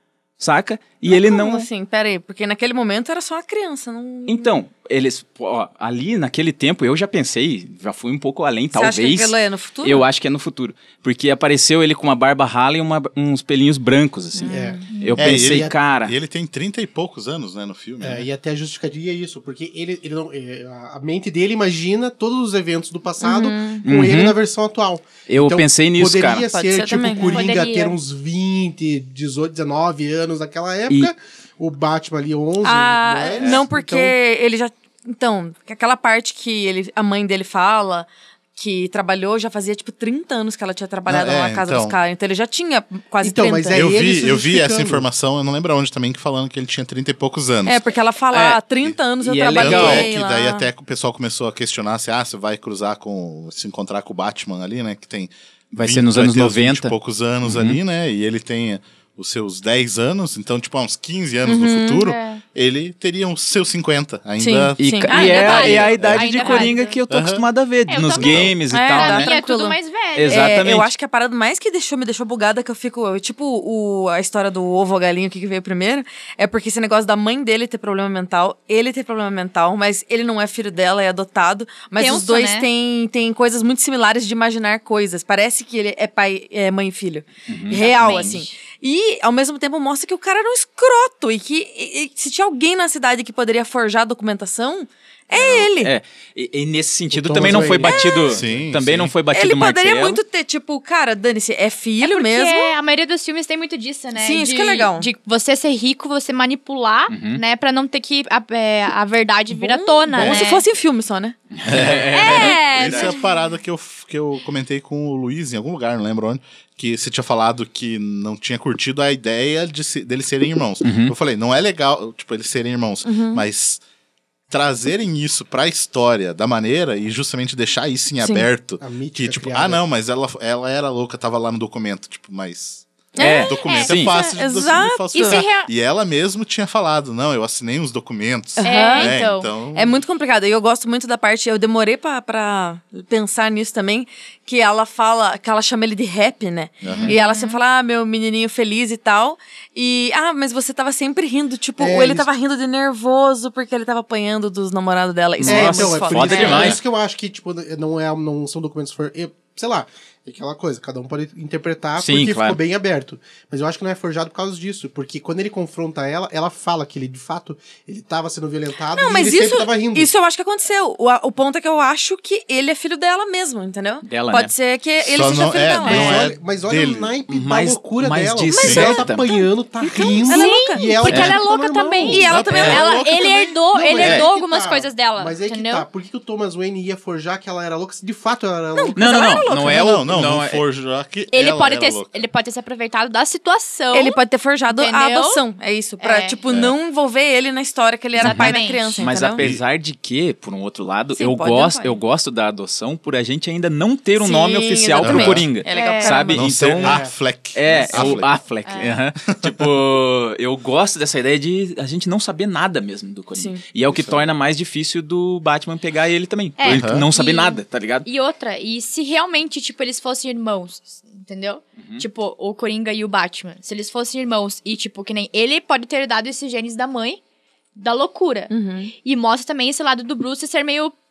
saca? E ele não. Como assim? Pera aí, porque naquele momento era só uma criança. Não... Então, eles. ó, ali naquele tempo eu já pensei, já fui um pouco além, talvez. Você acha que aquilo é no futuro? Eu acho que é no futuro. Porque apareceu ele com uma barba rala e uma- uns pelinhos brancos, assim. É. Eu É, e pensei, ele- cara. E ele tem 30 e poucos anos, né, no filme. É, né? e até a justificaria é isso, porque ele, ele não, é, a mente dele imagina todos os eventos do passado com Uhum. ele na versão atual. Então, Eu pensei nisso, poderia cara. Pode Ser, ser tipo, também. né? Coringa Poderia. ter uns 20, 18, 19 anos naquela época, o Batman ali 11. Ah, é? não, porque Então, ele já. Então, aquela parte que ele, a mãe dele fala que trabalhou, já fazia tipo 30 anos que ela tinha trabalhado Não, é, na casa então. dos caras. Então ele já tinha quase Então, 30. mas é Eu ele vi, se eu vi essa justificando. informação, eu não lembro onde também, que falando que ele tinha 30 e poucos anos. É, porque ela fala, É, há 30 anos eu e é trabalhei Tanto legal. é que lá. daí até que o pessoal começou a questionar se ah, você vai cruzar com. se encontrar com o Batman ali, né? Que tem. Vai ser nos anos Uhum. ter os 20 90. e poucos anos ali, né? E ele tem os seus 10 anos, então, tipo, há uns 15 anos no futuro, é. ele teria os seus 50 ainda. Uhum, Sim. E, Sim. ca- Ah, e ainda tá é, vale. é a idade Ainda de vale. Coringa que eu tô Aham. acostumado a ver Eu nos também. games e É, tal, né? dá E é tudo Tranquilo. mais velho. Exato. Exatamente. É, eu acho que a parada mais que deixou, me deixou bugada, que eu fico. eu, tipo, o, a história do ovo ou galinho, o que, que veio primeiro, é porque esse negócio da mãe dele ter problema mental, ele ter problema mental, mas ele não é filho dela, é adotado. Mas os Tenso, dois né? têm, têm coisas muito similares de imaginar coisas. Parece que ele é pai, é mãe e filho. Real, Exatamente. assim. E, ao mesmo tempo, mostra que o cara era um escroto e que e- e se tinha alguém na cidade que poderia forjar documentação, é ele. É, e, e nesse sentido O também não Thomas foi Wayne. batido. Sim, também sim. não foi batido Ele o poderia martelo. muito ter, tipo, cara, dane-se, é filho Porque mesmo. a maioria dos filmes tem muito disso, né? Sim, isso de, que é legal. De você ser rico, você manipular, né? Pra não ter que a, é, a verdade vir à tona, Como né? se fosse em filme só, né? É, Essa é a parada que eu, que eu comentei com o Luiz em algum lugar, não lembro onde, que você tinha falado que não tinha curtido a ideia de se- deles serem irmãos. Uhum. Eu falei, não é legal, tipo, eles serem irmãos, Uhum. mas trazerem isso pra história da maneira e justamente deixar isso em aberto. A mítica Que tipo, criada. ah não, mas ela, ela era louca, tava lá no documento, tipo, mas... É, documento sim. é fácil de, Exato. de falsificar. E se rea- E ela mesmo tinha falado, não, eu assinei uns documentos. É, né? então. É muito complicado. E eu gosto muito da parte. Eu demorei pra, pra pensar nisso também. Que ela fala. Que ela chama ele de rap, né? E ela sempre fala, ah, meu menininho feliz e tal. E, ah, mas você tava sempre rindo. Tipo, É, ou ele isso. tava rindo de nervoso porque ele tava apanhando dos namorados dela. Isso É, é, então, muito é por foda. Foda isso- demais. isso que eu acho que, tipo, não, é, não são documentos for, eu- sei lá, é aquela coisa, cada um pode interpretar Sim, porque claro. ficou bem aberto. Mas eu acho que não é forjado por causa disso, porque quando ele confronta ela, ela fala que ele, de fato, ele tava sendo violentado Não, e mas ele isso, sempre tava rindo. isso eu acho que aconteceu. O, o ponto é que eu acho que ele é filho dela mesmo, entendeu? Dela, Pode né? ser que ele Só seja não- filho é, dela. Mas não é olha, mas olha dele. o naipe Mas- da loucura mas dela. de ela certa- tá apanhando, tá rindo. ela é louca. E ela, Porque ela é louca tá normal. também. E ela também é Ela- louca ele também. herdou- ele mas é herdou que algumas coisas dela, Mas é entendeu? que tá. Por que, que o Thomas Wayne ia forjar que ela era louca se de fato ela era louca? Não, não, não. né? Não é o. não, não, não, é- forjou aqui. Ele, ela pode era ter, louca. ele pode ter se aproveitado da situação. Ele pode ter forjado a Entendeu? adoção, é isso. Pra, É. tipo, não envolver ele na história que ele era pai da Exatamente. criança, Mas entendeu? apesar de que, por um outro lado, um. Sim, eu, pode, gosto, pode. eu gosto da adoção por a gente ainda não ter um Sim, nome oficial exatamente. pro Coringa. É legal pra Sabe? caramba. Não ser Né? Então- a Fleck. É, A o Fleck. Affleck. aham. tipo, eu gosto dessa ideia de a gente não saber nada mesmo do Coringa. Sim. E é o que torna mais difícil do Batman pegar ele também. É. Ele não saber E- nada, tá ligado? E outra, e se realmente, tipo, eles fossem irmãos, entendeu? Uhum. Tipo, o Coringa e o Batman. Se eles fossem irmãos e, tipo, que nem ele pode ter dado esses genes da mãe, da loucura. Uhum. E mostra também esse lado do Bruce ser meio